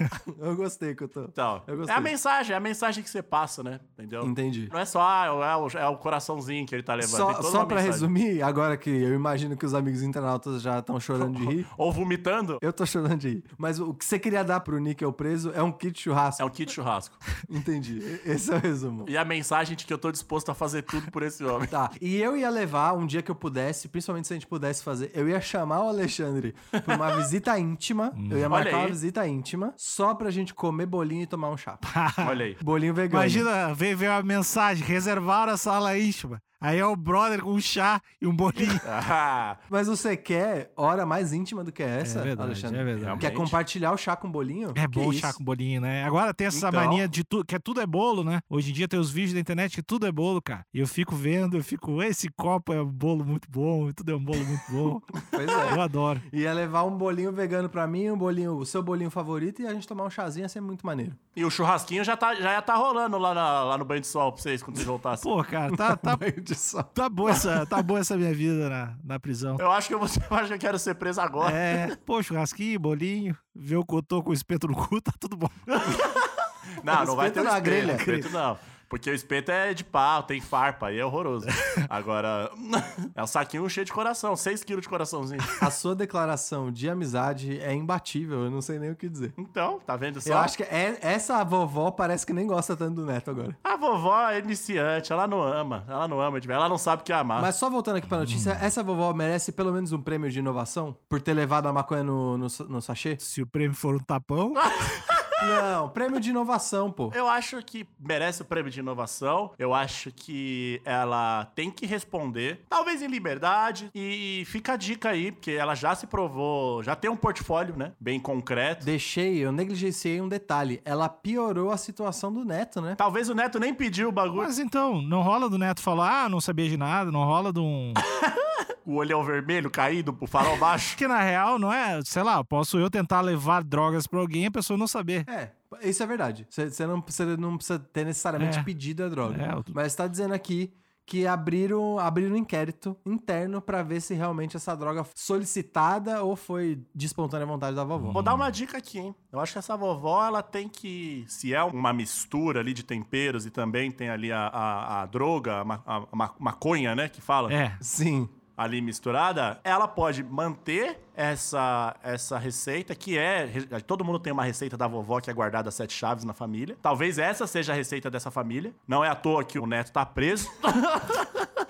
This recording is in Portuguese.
Eu gostei, Cotô. Então, Eu é gostei. a mensagem, é a mensagem que você passa, né? Entendeu? Entendi. Não é só, ah, é o, é o coraçãozinho que ele tá levando. tem Só, toda só uma pra mensagem. resumir, agora que eu imagino que os amigos internautas já estão chorando de rir, Ou vomitando, eu tô chorando de rir. Mas o que você queria dar pro Níquel preso é um kit churrasco. é um kit churrasco. Entendi. Esse é o resumo. E a mensagem de que eu tô disposto a fazer tudo por esse homem. Tá, e eu ia levar um dia que eu pudesse, principalmente se a gente pudesse fazer, eu ia chamar o Alexandre pra uma visita íntima. Eu Hum. ia marcar Olha aí. uma visita íntima só pra gente comer bolinho e tomar um chá. Olha aí. Bolinho vegano. Imagina, veio, veio a mensagem: reservar a sala íntima. Aí é o brother com um chá e um bolinho. Ah, Mas você quer hora mais íntima do que essa, É verdade, Alexandre? é verdade. Quer Realmente. compartilhar o chá com bolinho? É bom que chá isso? com bolinho, né? Agora tem essa Então. mania de tudo, que é tudo é bolo, né? Hoje em dia tem os vídeos da internet que tudo é bolo, cara. E eu fico vendo, eu fico, esse copo é um bolo muito bom, tudo é um bolo muito bom. Pois é. eu adoro. Ia levar um bolinho vegano pra mim, um bolinho, o seu bolinho favorito, e a gente tomar um chazinho ia ser muito maneiro. e o churrasquinho já, tá, já ia tá rolando lá, na- lá no banho de sol pra vocês quando vocês voltassem. Pô, cara, tá, tá, Banho de sol. tá, boa, essa, tá boa essa minha vida na, na prisão. Eu acho que eu, vou, eu acho que eu quero ser preso agora. É, pô, churrasquinho, bolinho, ver o cotô com o espeto no cu, tá tudo bom. Não, não vai ter Espeto o na espeto, grelha. espeto não. Porque o espeto é de pau, tem farpa, aí é horroroso. Agora, é um saquinho cheio de coração, 6 quilos de coraçãozinho. A sua declaração de amizade é imbatível, eu não sei nem o que dizer. Então, tá vendo só? Eu acho que é- essa vovó parece que nem gosta tanto do neto agora. A vovó é iniciante, ela não ama. Ela não ama de verdade, ela não sabe o que é amar. Mas só voltando aqui pra notícia, essa vovó merece pelo menos um prêmio de inovação por ter levado a maconha no, no, sa- no sachê? Se o prêmio for um tapão, Não, prêmio de inovação, pô. Eu acho que merece o prêmio de inovação. Eu acho que ela tem que responder, talvez em liberdade. E fica a dica aí, porque ela já se provou, já tem um portfólio, né? Bem concreto. Deixei, eu negligenciei um detalhe. Ela piorou a situação do neto, né? Talvez o Neto nem pediu o bagulho. mas então, não rola do Neto falar, ah, não sabia de nada, não rola de um... O olhão vermelho caído pro farol baixo. Que na real, não é, sei lá, posso eu tentar levar drogas pra alguém e a pessoa não saber. É, isso é verdade. Você não, precisa- não precisa ter necessariamente É. pedido a droga. É, eu- Mas tá dizendo aqui que abriram, abriram um inquérito interno pra ver se realmente essa droga foi solicitada ou foi de espontânea vontade da vovó. Vou dar uma dica aqui, hein? Eu acho que essa vovó, ela tem que. Se é uma mistura ali de temperos e também tem ali a, a, a droga, a, ma- a ma- maconha, né? Que fala. É, Sim. ali misturada, ela pode manter essa, essa receita, que é. re- Todo mundo tem uma receita da vovó que é guardada às sete chaves na família. Talvez essa seja a receita dessa família. Não é à toa que o neto tá preso.